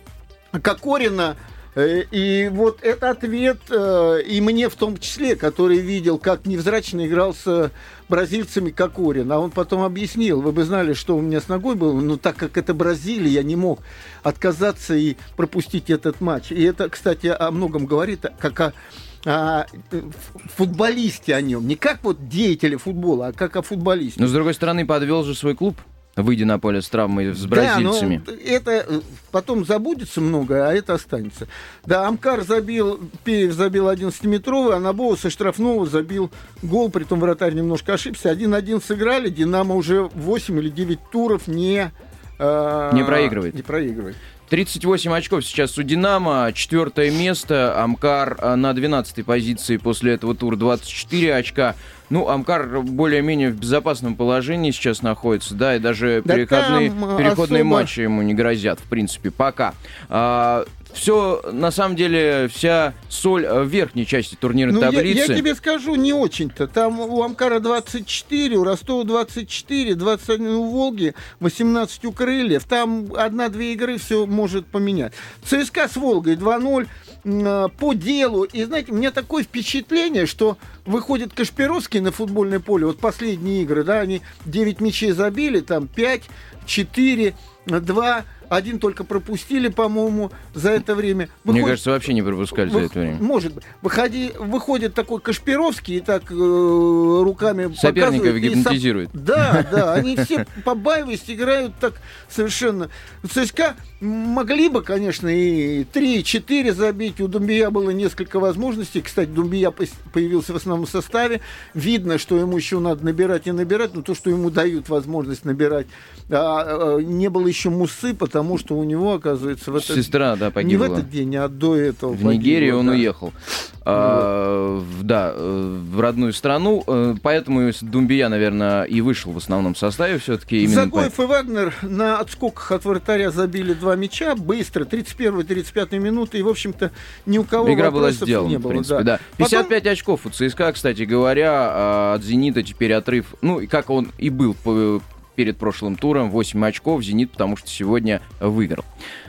Кокорина. Э, и вот это ответ э, и мне в том числе, который видел, как невзрачно играл с бразильцами Кокорин. А он потом объяснил, вы бы знали, что у меня с ногой было, но так как это Бразилия, я не мог отказаться и пропустить этот матч. И это, кстати, о многом говорит, как о о футболисте о нем. Не как вот деятеля футбола, а как о футболисте. Но, с другой стороны, подвел же свой клуб выйдя на поле с травмой с бразильцами. Да, но это э, потом забудется много, а это останется. Да, Амкар забил, Пеев забил 11-метровый, а Набова со штрафного забил гол, при том вратарь немножко ошибся. 1-1 сыграли, Динамо уже 8 или 9 туров не... Э, не проигрывает. Не проигрывает. 38 очков сейчас у «Динамо», четвертое место, Амкар э, на 12 позиции после этого тура 24 очка. Ну, Амкар более-менее в безопасном положении сейчас находится, да, и даже да переходные, переходные особо... матчи ему не грозят, в принципе, пока. А, все, на самом деле, вся соль в верхней части турнирной ну, таблицы. Я, я тебе скажу, не очень-то. Там у Амкара 24, у Ростова 24, 21 у Волги, 18 у Крыльев. Там одна-две игры все может поменять. ЦСКА с Волгой 2-0 по делу. И, знаете, у меня такое впечатление, что выходит Кашпировский на футбольное поле. Вот последние игры, да, они 9 мячей забили, там 5, 4, 2 один только пропустили, по-моему, за это время. Выходит... Мне кажется, вообще не пропускали Вы... за это время. Может быть. Выходи... Выходит такой Кашпировский и так э, руками Соперников гипнотизирует. Сам... Да, да. Они все побаиваясь играют так совершенно. ЦСКА могли бы, конечно, и 3-4 забить. У Думбия было несколько возможностей. Кстати, Думбия появился в основном составе. Видно, что ему еще надо набирать и набирать. Но то, что ему дают возможность набирать. А, а, не было еще Мусы, потому потому что у него, оказывается, в этот... Сестра, да, погибла. Не в этот день, а до этого В погибла, Нигерию он да. уехал. А, да, э, в родную страну. Э, поэтому Думбия, наверное, и вышел в основном составе все-таки. Загоев по... и Вагнер на отскоках от вратаря забили два мяча быстро, 31-35 минуты, и, в общем-то, ни у кого Игра была сделана, не было. В принципе, да. да. 55 Потом... очков у ЦСКА, кстати говоря, а, от «Зенита» теперь отрыв, ну, как он и был перед прошлым туром 8 очков «Зенит», потому что сегодня выиграл.